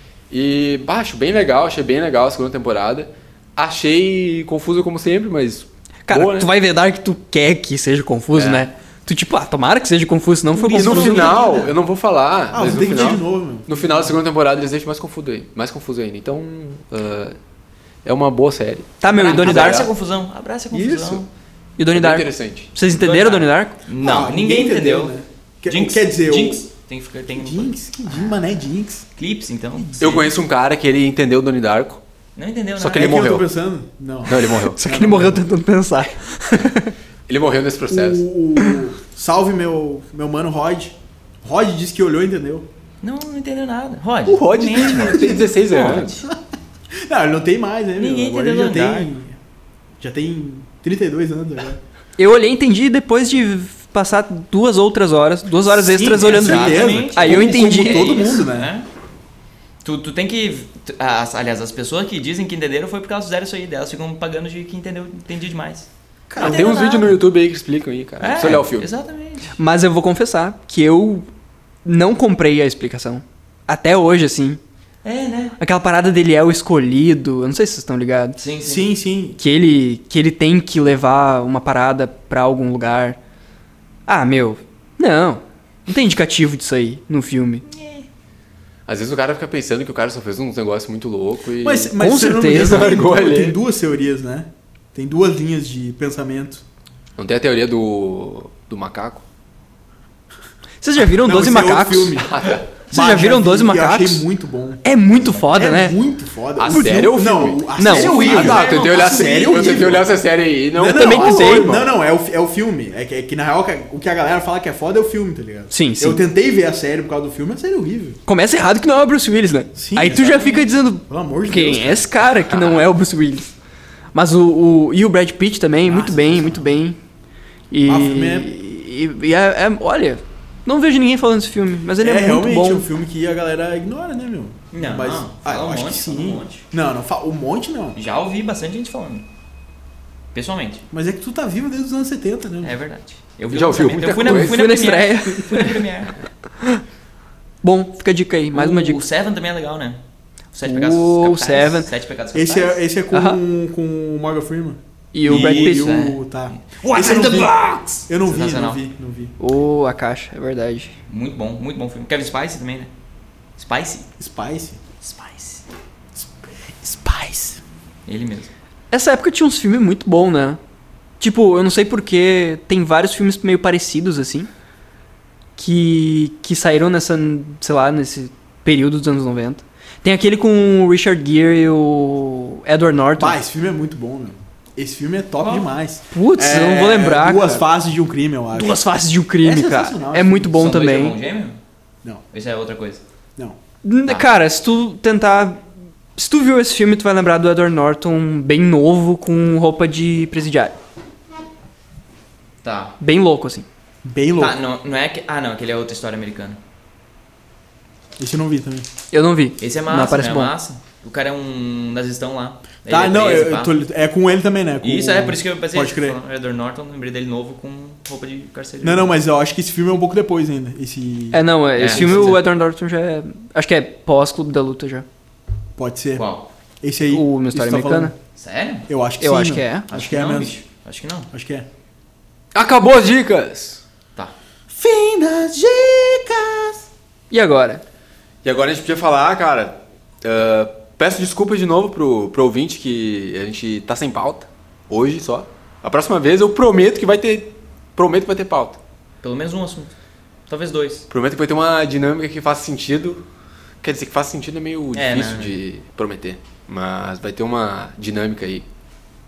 E baixo, bem legal, achei bem legal a segunda temporada. Achei confuso como sempre, mas. Cara, boa, né? tu vai ver Dark, tu quer que seja confuso, É. né? Tu, tipo, ah, tomara que seja confuso, se não foi E confuso. no final, eu não vou falar. Ah, mas no vou ter que ver final, de novo, meu. No final da segunda temporada eles deixam mais confuso ainda. Mais confuso ainda. Então. ah, é uma boa série. Tá, meu, e Donnie Ah, Abraça a Darko? confusão. Abraça a Isso. confusão. E É Donnie bem Darko? interessante. Vocês entenderam Donnie Darko? Não, Ah, ninguém entendeu. né? Que- Quer dizer, Jinx. Tem, que ficar- o... tem um Jinx? Que Jinx, mané Jinx. clips, então. Eu conheço um cara que ele entendeu o Donnie Darko. Não entendeu, Só nada. que ele é morreu. Que eu tô pensando? Não. Não, ele morreu. Só que ele morreu tentando pensar. ele morreu nesse processo. O, o- salve meu, meu mano Rod. Rod disse que olhou e entendeu. Não, não entendeu nada. Rod. O Rod tem mente, mano. 16 anos. Não, ele não tem mais, né, meu? Ninguém Agora ele entendeu já tem. nada. Já tem 32 anos agora. Eu olhei e entendi depois de passar duas outras horas, duas horas Sim, extras é olhando certeza. vídeo. Aí eu Como- como entendi. todo É isso, mundo, né? Tu, tu tem que. tu- as- aliás, as pessoas que dizem que entenderam foi porque elas fizeram isso aí, daí elas ficam pagando de que entendeu, entendi demais. Ah, Cara, tem uns nada. É, vídeos no YouTube aí que explicam aí, É. cara. Precisa olhar o filme. Exatamente. Mas eu vou confessar que eu não comprei a explicação. Até hoje, assim. É, né? Aquela parada dele é o escolhido. Eu não sei se vocês estão ligados. Sim, sim. Sim, sim. Que ele, que ele tem que levar uma parada pra algum lugar. Ah, meu. Não. Não tem indicativo disso aí no filme. Às vezes o cara fica pensando que o cara só fez uns negócios muito loucos e. Mas, Com mas se eu não me certeza. engano, Largou tem, ali. tem duas teorias, né? Tem duas linhas de pensamento. Não tem a teoria do. do macaco? Vocês já viram Não, 12 esse é outro macacos? filme. Vocês Bah, já viram vi, 12 eu macacos? achei muito bom. É muito foda, é né? muito foda. A O filme- série ou o filme? Não, a Não, série é o horrível. Ah, tá, eu tentei olhar A essa série é Eu tentei horrível. olhar essa série aí. Não, Não, não, também ah, tentei, oi, mano. Não, não, é o, fi- é o filme. É que, é que, na real que- o que a galera fala que é foda é o filme, tá ligado? Sim, sim. Eu tentei ver a série por causa do filme, a série é horrível. Começa errado que não é o Bruce Willis, né? Sim, aí tu já exatamente. fica dizendo, Pelo amor de Quem Deus. é esse cara que não é o Bruce Willis? Mas o, o- e o Brad Pitt também, Ah, muito bem, sensacional. muito bem. E, Ah, o filme é- e, e é, é- olha, não vejo ninguém falando desse filme, mas ele é, muito realmente um bom. filme que a galera ignora, né, meu? Não, mas não, ah, fala eu um acho monte, que fala um sim. monte. Não, não, fa- um monte não. Já ouvi bastante gente falando. Pessoalmente. Mas é que tu tá vivo desde os anos 70, né? É verdade. Eu vi Já o ouviu lançamento, muita eu fui na, coisa. fui Fui na premiere, estreia. Fui na premiere. Bom, fica a dica aí, mais uma O- dica. O Seven também é legal, né? O Sete O Pecados Capitais. Seven. Sete Pecados Capitais. Esse é, esse é com, Aham. com o Morgan Freeman. E o Brad e Pitt, o- né? tá. What's Esse eu in não the vi. box? Eu não vi, não Sensacional. vi, não vi. Ô, a caixa, é verdade. Muito bom, muito bom filme. Kevin Spice também, né? Spice? Spice? Spice. Spice. Ele mesmo. Essa época tinha uns filmes muito bons, né? Tipo, eu não sei porque tem vários filmes meio parecidos, assim, que, que saíram nessa, sei lá, nesse período dos anos 90. Tem aquele com o Richard Gere e o Edward Norton. Pá, esse filme é muito bom, meu. Esse filme é top Qual? demais. É, Putz, eu não vou lembrar, Duas cara. faces de um crime, eu acho. Duas faces de um crime, É cara. sensacional, É esse muito bom São dois também. irmãos gêmeos? Não. Isso é outra coisa. Não. N- Tá. Ah. Cara, se tu tentar. Se tu viu esse filme, tu vai lembrar do Edward Norton bem novo, com roupa de presidiário. Tá. Bem louco, assim. Bem louco. Tá, não, não é que. Ah, não, aquele é outra história americana. Esse eu não vi também. Eu não vi. Esse é Não, massa, parece né? É bom. massa. O cara é um nazistão lá. Ele tá, é não, preso, eu- pá. eu tô- é com ele também, né? Com Isso, é por isso que eu pensei. Pode crer. tipo, Edward Norton, lembrei dele novo com roupa de carcereiro. Não, não, mas eu acho que esse filme é um pouco depois ainda. Esse. É, não, é, É, esse filme isso o é. Edward Norton já é. Acho que é pós-Clube da Luta já. Pode ser. Qual? Esse aí. o esse Uma História que tu tá Americana. falando. Sério? Acho, Eu acho que Eu sim, acho meu. que é. Acho, que, é não, mesmo. bicho. Acho que não. Acho que é. Acabou as dicas! Tá. Fim das dicas! E agora? E agora a gente podia falar, cara. ah, peço desculpa de novo pro, pro ouvinte que a gente tá sem pauta. Hoje só. A próxima vez eu prometo que vai ter. Prometo que vai ter pauta. Pelo menos um assunto. Talvez dois. Prometo que vai ter uma dinâmica que faça sentido. Quer dizer, que faça sentido é meio É, difícil né? de prometer. Mas vai ter uma dinâmica aí